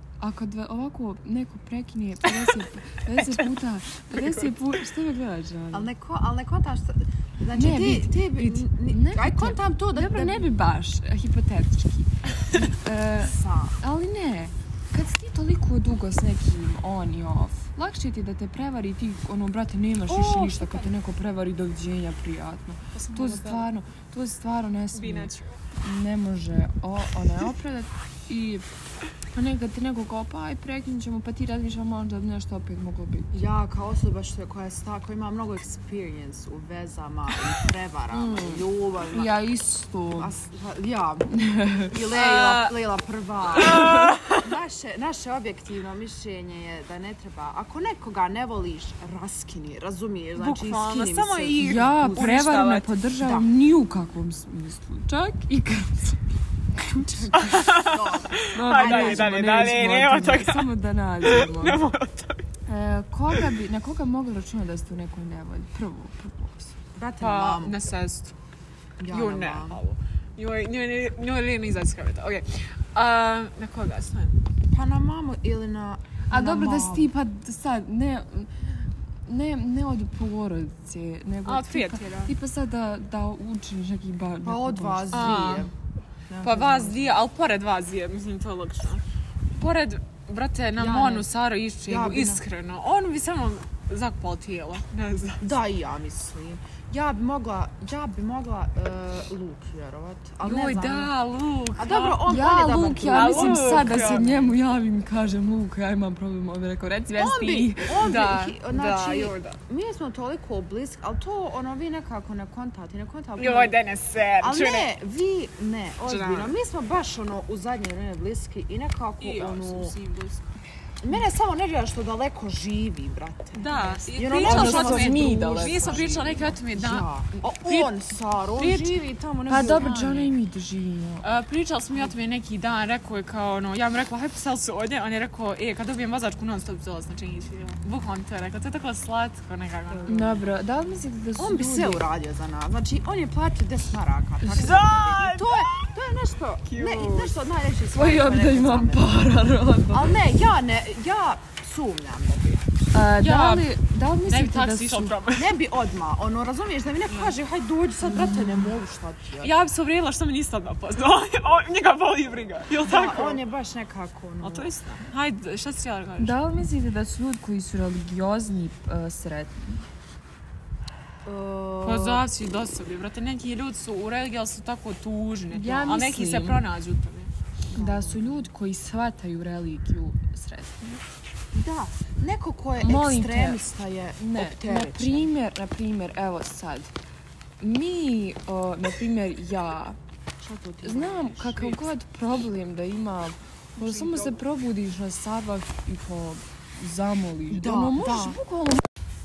A kad va- ovako neko prekine 50, 50 puta, 50 puta, što me gledaš, Žana? Ali ne, ko, ali ne kontaš... sa- Znači, Ne, ti, vidi, ti bi... vidi. ni- Ne, aj, ne. kontam to da... Dobro, da ne bi baš, hipotetički. E, Sa. Ali ne, kad si ti toliko dugo s nekim on i off, lakše ti je da te prevari ti, ono, brate, nemaš O, više ništa kad te neko prevari, doviđenja, prijatno. To se stvarno, to se stvarno ne smije, ne može o, ona opravdat i pa nekad ti neko kao, pa aj prekinut ćemo, pa ti razmišljaš možda bi nešto opet moglo biti. Ja kao osoba što, koja, je sta, koja ima mnogo experience u vezama i prevarama i ljubavima. Mm. Ja isto. A s- pa, ja. I Leila, Leila prva. Naše, naše objektivno mišljenje je da ne treba, ako nekoga ne voliš, raskini, razumiješ, znači Bukvalno, skini mi samo se. Ja i- Uništavati. prevaru ne podržavam Da. ni u kakvom smislu. Čak i kad Dobro. No, Aj, dalje, nađemo, dalje, ne dalje, idemo nema o tome, toga. Samo da nađemo. E, koga bi, na koga mogu računati da ste u nekoj nevolji? Prvo, prvo. Brate, na Pa, mamu. na sestru. Ja Ju na ne, mamu. ovo. Njoj, njoj, njoj, njoj nije izaći iz kreveta. Okej. A, na koga stajem? Pa na mamu ili na... A na dobro da mamu. si ti pa sad, ne, ne, ne od porodice, nego A, od tipa- prijatelja. Tipa sad da, da učiniš neki ba... Pa neku od baš- vas A. dvije. Pa vas dvije, ali pored vas dvije, mislim to je logično. Pored, brate, na Ja ne. Monu, Saro Iščingu, Ja bi na- iskreno, on bi samo zakpao tijelo, ne znam. Da, i ja mislim. Ja bi mogla, ja bi mogla e, Luk vjerovat, ali ne Joj, znam. da, Luk. A dobro, on, Ja, on je dobar Luk, klinac. ja A, mislim sad da se Luka. njemu javim, kažem Luk, ja imam problem, on bi rekao, reci vesti. On bi, on Da, bi, hi- da, znači, joj da. mi smo toliko bliski, ali to ono vi nekako ne kontate, ne kontate. Joj, Denis, ser, Ali čune. ne, vi ne, ozbiljno. Čuna. Mi smo baš ono u zadnje vrijeme bliski i nekako I ja ono... sam svim bliska. Mene samo nervira što daleko živi, brate. Da, i Jer ono pričali smo ono što o smo tome, mi mi daleko nismo pričali neke o tome, da. Ja. O, Pri- on, Saro, on prič- živi tamo ne Pa znam. dobro, John i mi doživimo. A, pričali smo i o tome neki dan, rekao je kao ono, ja mu rekla, hajde posel se ovdje, on je rekao, e, kad dobijem vozačku non stop zola, znači nisi, bukvalno to je rekao, to je tako slatko nekako. Dobro, da li mislite da su On bi ljudi- sve uradio za nas. Znači, on je platio 10 maraka. Tako da- I to je, to je nešto, ne, Cute. nešto od najljepših stvari koje Tvoj Pa da neko imam zameni. para, roba. Ali ne, ja ne, ja sumnjam da bi. A, da Ja- li, da li Ne bi mislite da taksi išao su... problem. Ne bi odmah, ono, razumiješ da mi neko kaže, hajde dođi sad, brate, ne mogu šta ti je. Ja bi se uvrijedila što me niste odmah poznala, On- njega boli briga, jel Da, tako? on je baš nekako, ono, Ali to je istina. Hajde, šta si htjela da kažeš? Da li mislite da su ljudi koji su religiozni e, sretni? e, Pa zavisi do sebe, brate, neki ljudi su u religiji, ali su tako tužni, Ja a neki se mislim- pronađu u tome. Da su ljudi koji shvataju religiju sretni? Da, neko ko je Molim te. ekstremista je Ne, na opterećen. primjer, na primjer, evo sad, mi, o, na primjer, ja, Šta to ti znam kakav god problem da imam, možda samo se probudiš na sabah i kao zamoliš. Da, ono, možeš da. bukvalno